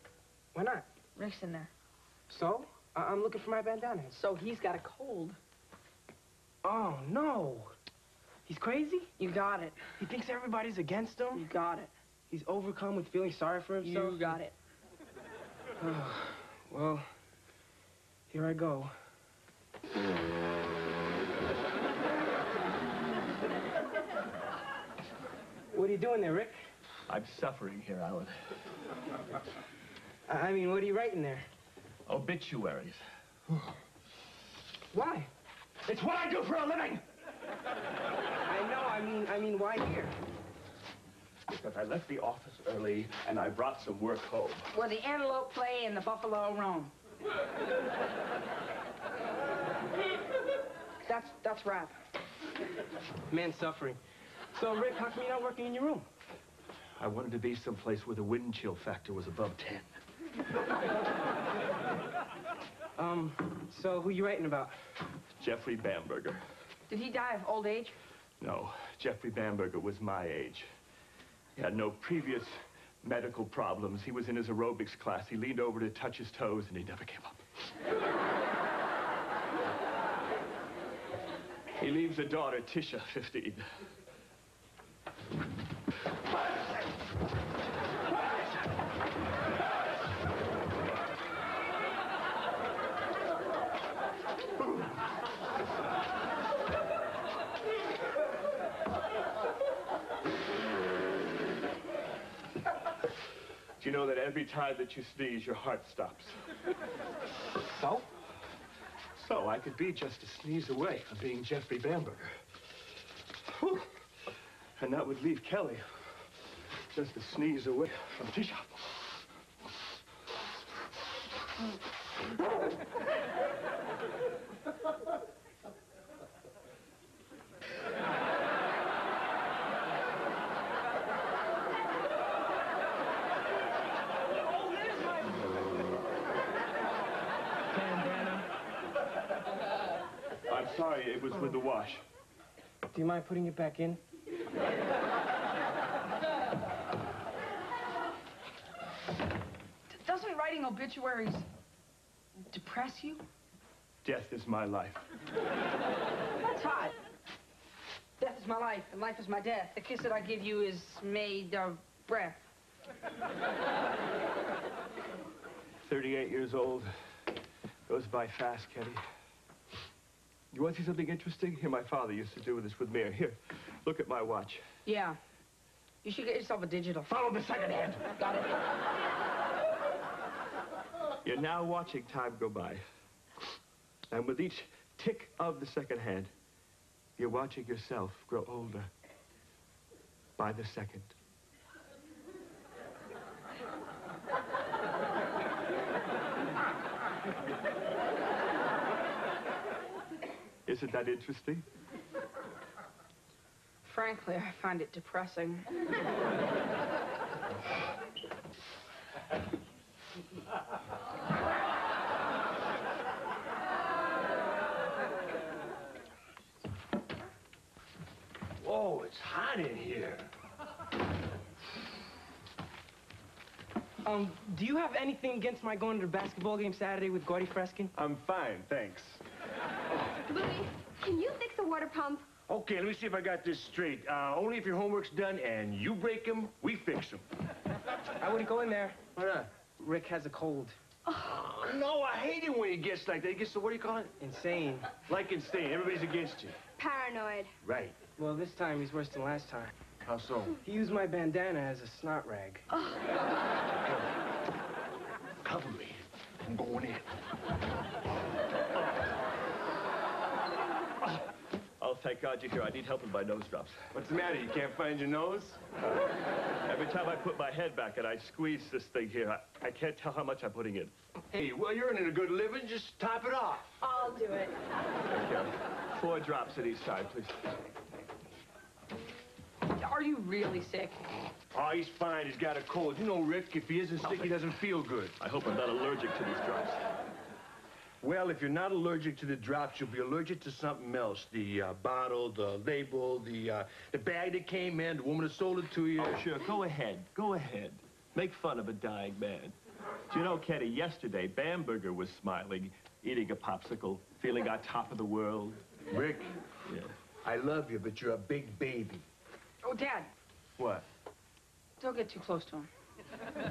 Why not? Rick's in there. So? I I'm looking for my bandana. So he's got a cold. Oh, no. He's crazy? You got it. He thinks everybody's against him? You got it. He's overcome with feeling sorry for himself? You got it. Oh, well, here I go. What are you doing there, Rick? I'm suffering here, Alan. I I mean, what are you writing there? Obituaries. Why? It's what I do for a living! I know, I mean, I mean, why here? Because I left the office early and I brought some work home. Where the antelope play and the buffalo roam. That's that's rap. Man suffering. So, Rick, how come you're not working in your room? I wanted to be someplace where the wind chill factor was above 10. Um, so who you writing about? Jeffrey Bamberger. Did he die of old age? No, Jeffrey Bamberger was my age. He had no previous medical problems. He was in his aerobics class. He leaned over to touch his toes, and he never came up. he leaves a daughter, Tisha, 15. Know that every time that you sneeze, your heart stops? So? So I could be just a sneeze away from being Jeffrey Bamberger. Whew. And that would leave Kelly just a sneeze away from Tisha. Bandana. I'm sorry, it was with the wash. Do you mind putting it back in? Doesn't writing obituaries depress you? Death is my life. That's hot. Death is my life, and life is my death. The kiss that I give you is made of breath. 38 years old. Goes by fast, Kenny. You want to see something interesting? Here, my father used to do this with me. Here, look at my watch. Yeah. You should get yourself a digital. Follow the second hand. Got it? You're now watching time go by. And with each tick of the second hand, you're watching yourself grow older by the second. Isn't that interesting? Frankly, I find it depressing. Whoa, it's hot in here. Um, do you have anything against my going to the basketball game Saturday with Gordy Freskin? I'm fine, thanks. Louis, can you fix the water pump? Okay, let me see if I got this straight. Uh, only if your homework's done and you break them, we fix them. I wouldn't go in there. Why not? Rick has a cold. Oh, No, I hate it when he gets like that. He gets so, what do you call it? Insane. Like insane. Everybody's against you. Paranoid. Right. Well, this time he's worse than last time. How so? He used my bandana as a snot rag. Cover me. I'm going in. Oh, thank God you're here. I need help with my nose drops. What's the matter? You can't find your nose? Every time I put my head back and I squeeze this thing here, I, I can't tell how much I'm putting in. Hey, well, you're earning a good living. Just top it off. I'll do it. Okay. Four drops at each side, please. Are you really sick? Oh, he's fine. He's got a cold. You know, Rick, if he isn't sick, he doesn't feel good. I hope I'm not allergic to these drops. Well, if you're not allergic to the drops, you'll be allergic to something else. The uh, bottle, the label, the uh, the bag that came in, the woman that sold it to you. Oh, sure. Go ahead. Go ahead. Make fun of a dying man. Do you know, Kenny, yesterday, Bamberger was smiling, eating a popsicle, feeling on top of the world. Rick, Yeah. I love you, but you're a big baby. Oh, Dad, What? don't get too close to him.